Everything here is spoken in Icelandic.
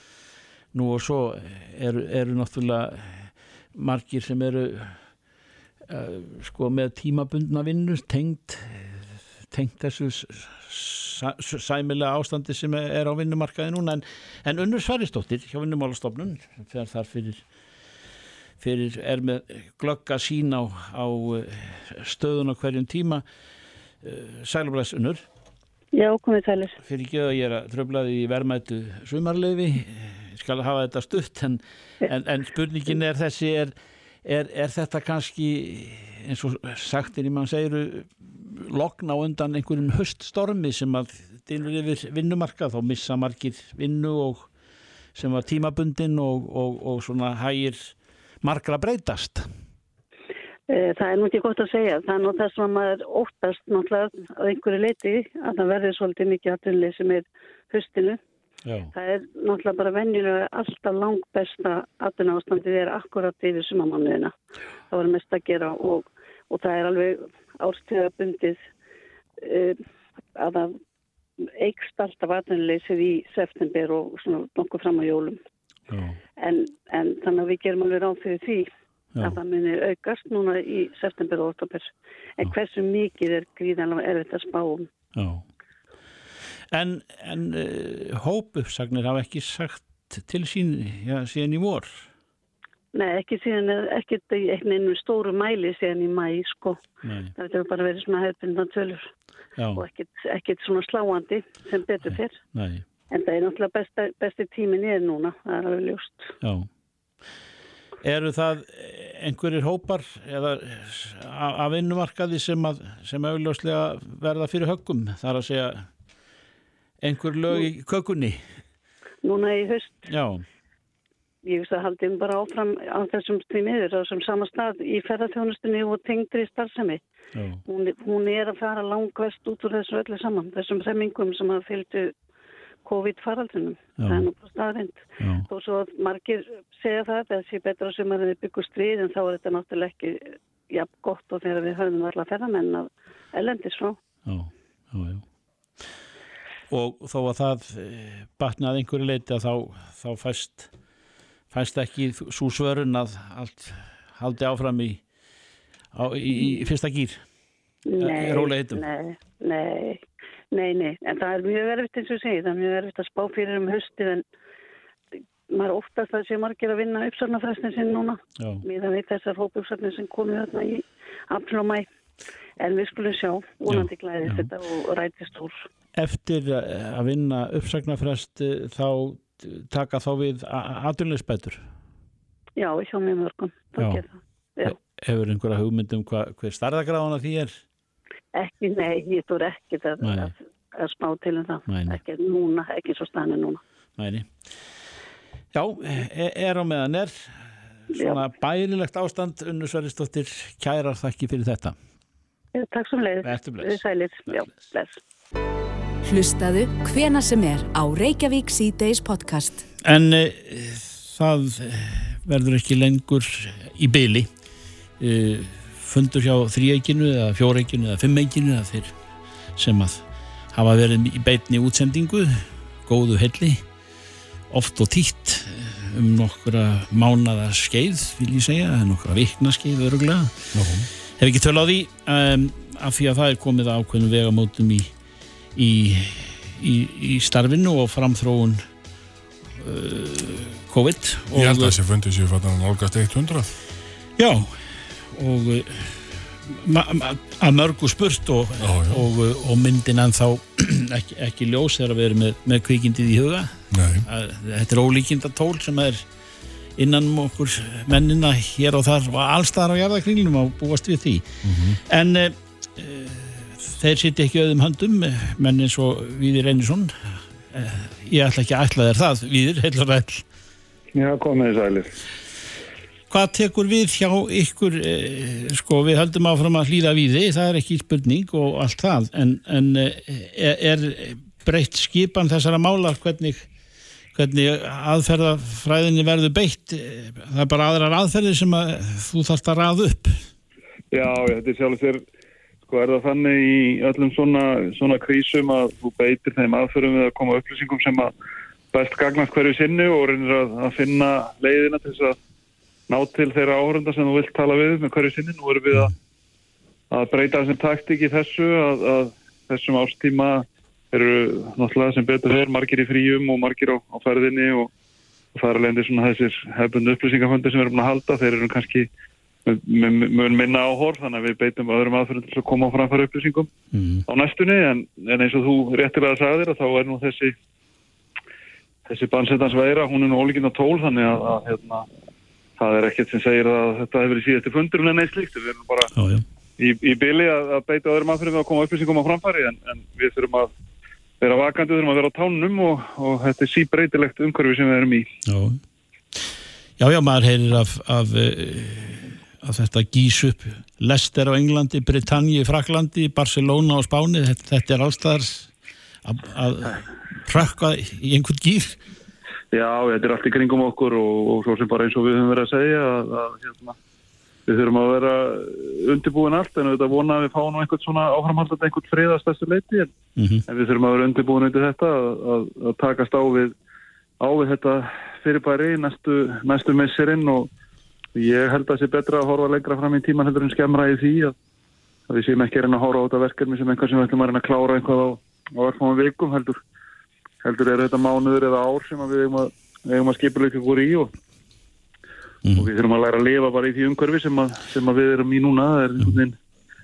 nú og svo eru, eru náttúrulega margir sem eru uh, sko með tímabundna vinnu tengt, tengt þessu sæmilega ástandi sem er á vinnumarkaði núna. En, en unnur Sværistóttir hjá vinnumálastofnun þegar þar fyrir, fyrir er með glögga sín á, á eh, stöðun á hverjum tíma. Sælubræs unnur. Já, komið sælir. Fyrir ekki að ég er að tröflaði í verðmættu sumarleifi skal hafa þetta stutt en, en, en spurningin er þessi er er, er þetta kannski eins og sagtir í mann segiru lokna undan einhverjum höststormi sem að dynur yfir vinnumarka þá missa margir vinnu og sem var tímabundin og, og, og svona hægir margra breytast eh, Það er nú ekki gott að segja það er nú þess að maður óttast náttúrulega á einhverju leiti að það verður svolítið mikið aðtunlega sem er höstinu Já. Það er náttúrulega bara venjulega alltaf langt besta aðuna ástandið er akkurat yfir sumamannuðina. Það var mest að gera og, og það er alveg árstíðabundið uh, að það eikst alltaf atvinnuleysið í september og svona nokkuð fram á jólum en, en þannig að við gerum alveg ráð fyrir því Já. að það munir aukast núna í september og oktober en Já. hversu mikið er gríðanlega erfitt að spá um Já En, en uh, hópuppsagnir hafa ekki sagt til sín síðan í vor? Nei, ekki síðan, ekki einu stóru mæli síðan í mæ, sko. Nei. Það hefur bara verið svona hefðbundan tölur og ekkert svona sláandi sem betur fyrr. Nei. En það er náttúrulega besta, besti tímin ég er núna, það er alveg ljóst. Já. Eru það einhverjir hópar eða af innumarkaði sem, að, sem auðljóslega verða fyrir höggum? Það er að segja einhver lög í kökunni? Núna í höst. Já. Ég veist að haldum bara áfram á þessum strímiður á þessum sama stað í ferðarþjónustunni og tengdri starfsemi. Hún, hún er að fara langvest út úr þessu öllu saman, þessum remmingum sem að fylgdu COVID-faraldunum. Það er nú bara staðrind. Þó svo að margir segja það að það sé betra sem að það byggur stríð en þá er þetta náttúrulega ekki jafn gott og þegar við höfum alla ferðarmenn af ellendis frá. Já, já, já og þó að það eh, batnaði einhverju leiti að þá, þá fæst, fæst ekki svo svörun að allt haldi áfram í, á, í, í fyrsta gýr Nei, nei, nei, nei, nei, en það er mjög verfitt eins og segi, það er mjög verfitt að spá fyrir um höstið en maður oftast að sé margir að vinna uppsarnafræstin sinn núna, við að veit þessar hópuppsarnir sem komið þarna í april og mæ, en við skulum sjá, vonandi glæðist þetta og rætist úr. Eftir að vinna uppsagnarfrest þá taka þá við aðunleysbætur? Já, hjá mjög mörgum Hefur einhverja hugmyndum hver starðagráðana því er? Ekki, nei, ég tór ekki að, að, að spá til um það. Nei. ekki núna, ekki svo stani núna. Næni Já, e, er á meðan er. Svona Já. bærilegt ástand Unnu Sveristóttir, kærar þakki fyrir þetta. Takk sem leið Við sælir, já, bless. Hlustaðu hvena sem er á Reykjavík C-Days podcast. En e, það verður ekki lengur í byli. E, fundur hjá þrýeikinu eða fjóreikinu eða fimmeikinu eða þeir sem að hafa verið í beitni útsendingu, góðu helli, oft og títt um nokkura mánada skeið, vil ég segja, nokkura vikna skeið öruglega. Hef ekki töl á því um, af því að það er komið ákveðin vegamótum í í, í, í starfinu og framþróun uh, COVID Ég held að þessi fundi séu fattan álgast 100 Já og ma, að mörgu spurt og, já, já. og, uh, og myndin en þá ekki, ekki ljós þegar við erum með, með kvikindið í huga. Að, þetta er ólíkinda tól sem er innan um okkur mennina hér og þar og allstaðar á jarðakringlum að búast við því. Mm -hmm. en uh, þeir sitja ekki auðum höndum menn eins og Víðir Einarsson. Eh, ég ætla ekki að ætla þér það Víðir, heil og ræll Já, komið í sælir Hvað tekur við hjá ykkur eh, sko, við höldum áfram að hlýða víði það er ekki spurning og allt það. En, en eh, er, breytt skipan þessara mála? Hvernig, hvernig aðferðafræðinni verður beitt? Það er bara aðrar aðferðir sem að þú þarfst að raða upp. Já, þetta er sjálf þér Sko er það þannig í öllum svona, svona krísum að þú beitir þeim aðförum við að koma upplýsingum sem að best gagnast hverju sinni og reynir að, að finna leiðina til þess að ná til þeirra áhörunda sem þú vilt tala við með hverju sinni. Nú erum við að, að breyta þessum taktík í þessu að, að þessum ástíma eru náttúrulega sem betur þeir margir í fríum og margir á, á ferðinni og, og það er alveg svona þessir hefbundu upplýsingaföndir sem við erum að halda. Þeir eru kannski mun minna áhorf þannig að við beitum öðrum aðferðum til að koma á framfæra upplýsingum mm. á næstunni en, en eins og þú réttilega sagðir að þá er nú þessi þessi bansettans veira, hún er nú ólíkinn á tól þannig að, að hérna, það er ekkert sem segir að þetta hefur verið síðast í fundur en neitt slíkt, við erum bara Ó, í, í byli að, að beita öðrum aðferðum að koma upplýsingum á framfæri en, en við þurfum að vera vakandi, þurfum að vera á tánum og, og þetta er síbreytilegt umhverfi sem við erum í. Já, já, já maður heyrir af, af að þetta gís upp. Lester á Englandi, Britannia í Fraklandi Barcelona á Spáni þetta, þetta er allstaðar að, að prakka í einhvern gýr Já, þetta er allt í kringum okkur og, og svo sem bara eins og við höfum verið að segja að, að hérna, við þurfum að vera undirbúin allt en við vonum að við fáum einhvern svona áframhaldandi einhvern friðast þessu leiti en, mm -hmm. en við þurfum að vera undirbúin undir þetta að, að, takast á við, á við þetta fyrirbæri næstu, næstu missirinn og ég held að það sé betra að horfa lengra fram í tíman heldur en skemmra í því að, að við séum ekki að horfa á þetta verkefni sem einhvern sem við ætlum að reyna að klára einhvað á, á verkefnum vikum heldur, heldur er þetta mánuður eða ár sem við eigum að, að skipuleika voru í og mm. og við þurfum að læra að lifa bara í því umhverfi sem, að, sem að við erum í núna það er einhvern veginn